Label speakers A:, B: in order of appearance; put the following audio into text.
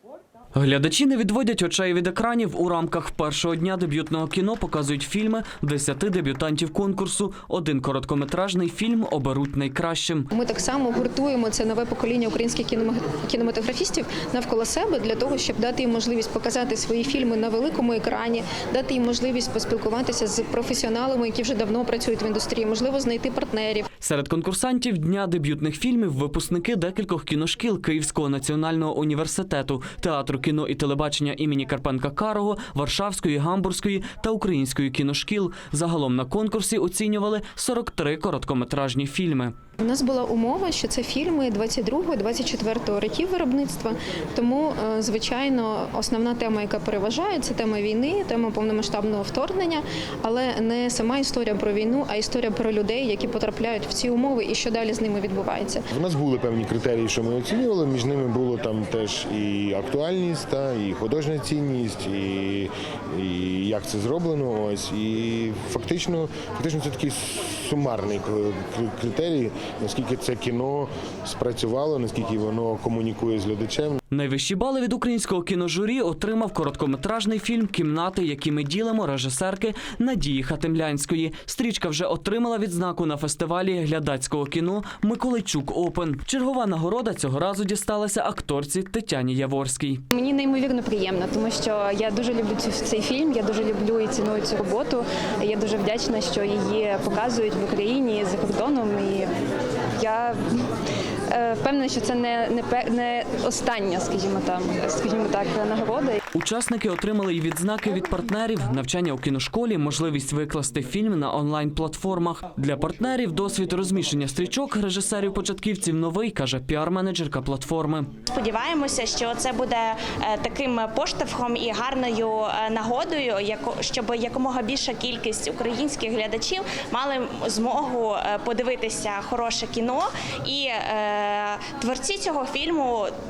A: Глядачі не відводять очей від екранів. У рамках першого дня дебютного кіно показують фільми 10 дебютантів конкурсу. Один короткометражний фільм оберуть найкращим.
B: Ми так само гуртуємо це нове покоління українських кінематографістів навколо себе для того, щоб дати їм можливість показати свої фільми на великому екрані, дати їм можливість поспілкуватися з професіоналами, які вже давно працюють в індустрії, можливо, знайти партнерів.
A: Серед конкурсантів дня дебютних фільмів випускники декількох кіношкіл Київського національного університету, театру кіно і телебачення імені Карпенка Карого, Варшавської, Гамбурзької та української кіношкіл. Загалом на конкурсі оцінювали 43 короткометражні фільми.
B: У нас була умова, що це фільми 22-24 років виробництва. Тому, е, звичайно, основна тема, яка переважає, це тема війни, тема повномасштабного вторгнення, але не сама історія про війну, а історія про людей, які потрапляють в ці умови, і що далі з ними відбувається.
C: В нас були певні критерії, що ми оцінювали. Між ними було там теж і актуальність, та, і художня цінність, і, і як це зроблено. Ось. І фактично, фактично це такий сумарний кри- кри- критерій, наскільки це кіно спрацювало, наскільки воно комунікує з глядачем.
A: Найвищі бали від українського кіножурі отримав короткометражний фільм Кімнати, які ми ділимо режисерки Надії Хатемлянської. Стрічка вже отримала відзнаку на фестивалі глядацького кіно Миколайчук Опен. Чергова нагорода цього разу дісталася акторці Тетяні Яворській.
D: Мені неймовірно приємно, тому що я дуже люблю цей фільм. Я дуже люблю і ціную цю роботу. Я дуже вдячна, що її показують в Україні за кордоном. І я е, впевнена, що це не, не, не остання, скажімо там, скажімо так, нагорода.
A: Учасники отримали й відзнаки від партнерів, навчання у кіношколі, можливість викласти фільм на онлайн-платформах. Для партнерів досвід розміщення стрічок режисерів-початківців новий, каже піар-менеджерка платформи.
E: Сподіваємося, що це буде е, таким поштовхом і гарною е, нагодою, щоб якомога більша кількість українських глядачів мали змогу е, подивитися хороше кіно, і творці цього фільму